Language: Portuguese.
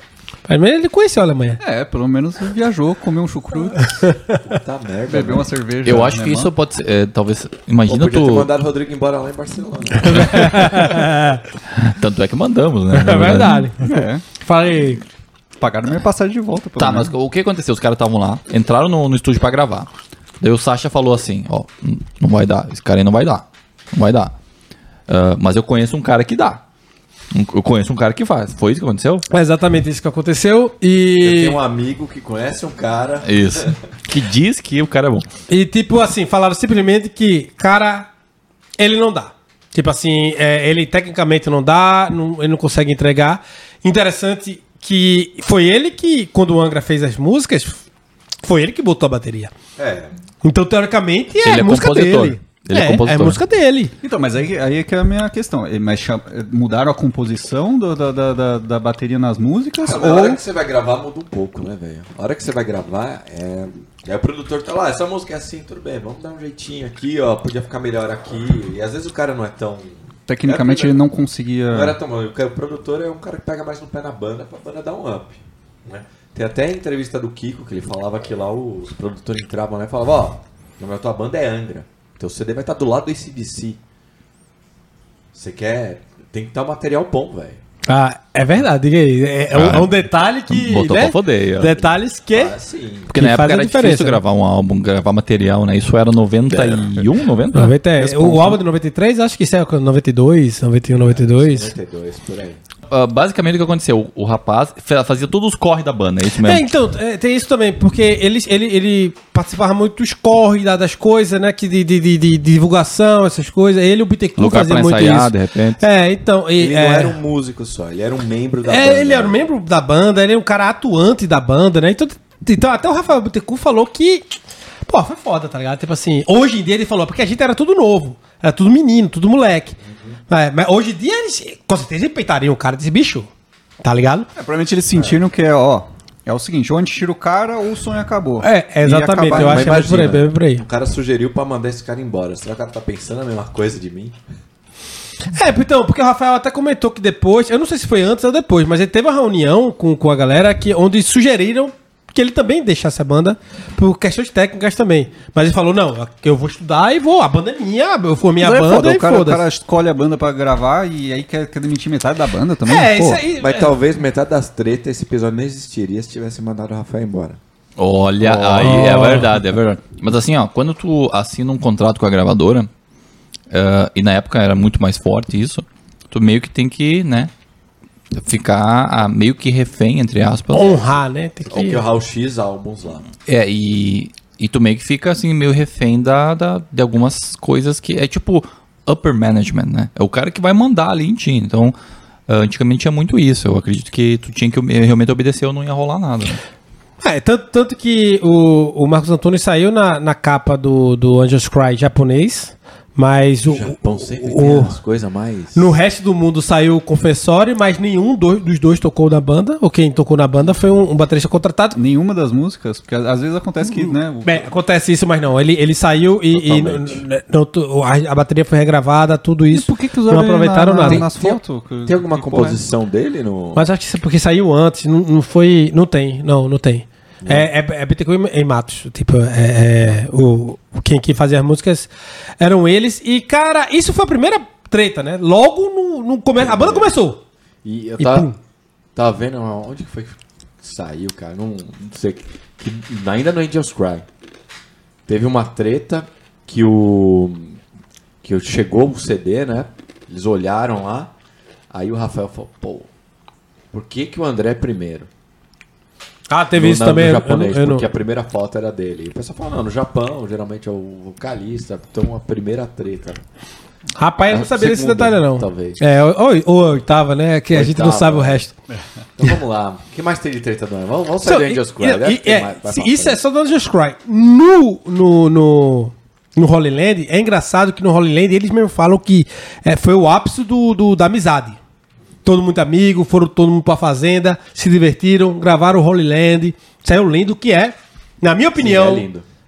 Pelo menos ele conheceu a Alemanha. É, pelo menos viajou, comeu um chucrute, Tá merda. bebeu mano. uma cerveja. né, Eu acho que alemã. isso pode ser. é, talvez. né, Ou Imagina podia ter tu. mandado o Rodrigo embora lá em Barcelona. Tanto é que mandamos, né? É verdade. É, Falei, pagaram minha passagem de volta, pelo Tá, menos. mas o que aconteceu? Os caras estavam lá, entraram no, no estúdio pra gravar. Daí o Sasha falou assim, ó, "N- não vai dar, esse cara aí não vai dar. Não vai dar. Ah, mas eu conheço um cara que dá. Um- Eu conheço um cara que faz. Foi isso que aconteceu? É exatamente isso que aconteceu. Eu E, tenho um amigo que conhece um cara. Isso. que diz que o cara é bom. e, tipo assim, falaram simplesmente que, cara, ele não dá. Tipo assim, é, ele tecnicamente não dá, não- ele não consegue entregar. Interessante que foi ele que, quando o Angra fez as músicas, foi ele que botou a bateria. É. Então, teoricamente, é, Ele é música compositor. dele. Ele é compositor. música dele. Então, mas aí, aí é que é a minha questão. Eh, Mas cham- eh, mudaram a composição do- da, da, da, da bateria nas músicas? Ah, mas A ou... hora que você vai gravar muda um pouco, né, velho? A hora que você vai gravar, é... aí o produtor tá lá, essa música é assim, tudo bem, vamos dar um jeitinho aqui, ó, podia ficar melhor aqui. E às vezes o cara não é tão. Tecnicamente é, Era- ele não é. Não era conseguia. tão. O cara- o produtor é um cara que pega mais no pé na banda pra banda dar um up. Né? Tem até a entrevista do Kiko que ele falava que lá os produtores entravam lá e falavam, ó, o nome da tua banda é Angra. Teu CD vai estar do lado do ACDC. Você quer. Tem que estar um material bom, velho. Ah, é verdade, diga aí. É, é um, é um detalhe que. Ah. né, Botou pra foder aí, ó. Detalhes que. Ah, sim. Porque Que na época faz a era diferença, difícil né? gravar um álbum, gravar material, né? Isso era 91, 90? 90, é- o álbum de 93, acho que isso é 92, 91, 92. 92, por aí. Ah, basicamente o que aconteceu? O rapaz fa- fazia todos os corre da banda, é isso É, mesmo? então, é, tem isso também, porque ele, ele, ele participava muito dos corre da- das coisas, né? Que de, de, de- de divulgação, essas coisas. Ele e o Bittencourt Lugar faziam pra muito ensaiar, isso. de repente. É, então. e, Ele é, não era um músico só, ele era um membro da é, banda. né? ele era um membro da banda, ele era um cara atuante da banda, né? Então, então até o Rafael Bittencourt falou que. Pô, foi foda, tá ligado? Tipo assim, hoje em dia ele falou, porque a gente era tudo novo, era tudo menino, tudo moleque. Uhum. É, mas hoje em dia eles, com certeza, eles peitariam o cara desse bicho, tá ligado? É, provavelmente eles sentiram que é, ó. É o seguinte, ou a gente tira o cara ou o sonho acabou. É, E exatamente, acabaram. eu acho Mas que é mais por aí, imagina, bem por aí. O cara sugeriu pra mandar esse cara embora. Será que o cara tá pensando a mesma coisa de mim? É, então, porque o Rafael até comentou que depois, eu não sei se foi antes ou depois, mas ele teve uma reunião com, com a galera que, onde sugeriram que ele também deixasse a banda por questões técnicas também. Mas ele falou, não, eu vou estudar e vou, a banda é minha, eu for minha Não é banda foda, e o, cara, o foda-se. cara escolhe a banda pra gravar e aí quer, quer demitir metade da banda também. É, Pô. isso aí. Mas é. talvez metade das tretas esse episódio não existiria se tivesse mandado o Rafael embora. Olha, aí é verdade, é verdade. Mas assim, ó, quando tu assina um contrato com a gravadora, eh, e na época era muito mais forte isso, tu meio que tem que, né, ficar ah, meio que refém, entre aspas. honrar, né? Tem Ou É que... que o Raul X álbuns lá. É, e, e tu meio que fica assim, meio refém da, da- de algumas coisas que é tipo upper management, né? É o cara que vai mandar ali em ti. Então, ah, antigamente tinha muito isso. Eu acredito que tu tinha que eh, realmente obedecer ou não ia rolar nada. né? É, tanto, tanto que o, o Marcos Antônio saiu na, na capa do, do Angels Cry japonês, mas o, O Japão sempre tem o- as coisas mais. no resto do mundo saiu o Confessório, mas nenhum do- dos dois tocou na banda, ou quem tocou na banda foi um, um baterista contratado. Nenhuma das músicas, porque às vezes acontece que, né? o- Bem, acontece isso, mas não, ele, ele saiu e, e Totalmente. n- n- não tu- a, a bateria foi regravada, tudo E isso, por que, que não usaram ele aproveitaram na- na- nada. nas fotos? Tem alguma composição dele no. Mas acho que isso é porque saiu antes, não, não foi. Não tem, não, não tem. É, é, é Bittencourt em Matos. Tipo, é, é, o, quem que fazia as músicas eram eles. E, cara, isso foi a primeira treta, né? Logo no, no começo. A banda começou. E eu E pum. tava, tava vendo onde que foi que saiu, cara. Não, não sei. Que, que- ainda no Angels Cry. Teve uma treta que o. Que o- chegou o CD, né? Eles olharam lá. Aí o Rafael falou, pô, por que, que o André é primeiro? Ah, teve no, isso na- também. no eu- japonês, eu, não- porque a primeira foto era dele. E o pessoal falou, não, no Japão, geralmente é o vocalista, então a primeira treta. Rapaz, eu não a sabia desse segunda, detalhe, não. talvez. É, ou, ou a oitava, né? Que a gente não Oitava. sabe o resto. Então vamos lá. O que mais tem de treta, Dona? Vamos, vamos Então, sair do é Angels e- Cry. né? e- deve e- ter é, mais- mais se- pra isso é frente. só do Angels Cry. No, no, no, no Holy Land, é engraçado que no Holy Land eles mesmo falam que é, foi o ápice do, do- da amizade. Todo mundo amigo, foram todo mundo pra fazenda, se divertiram, gravaram o Holy Land. Saiu lindo, que é, na minha opinião, é lindo.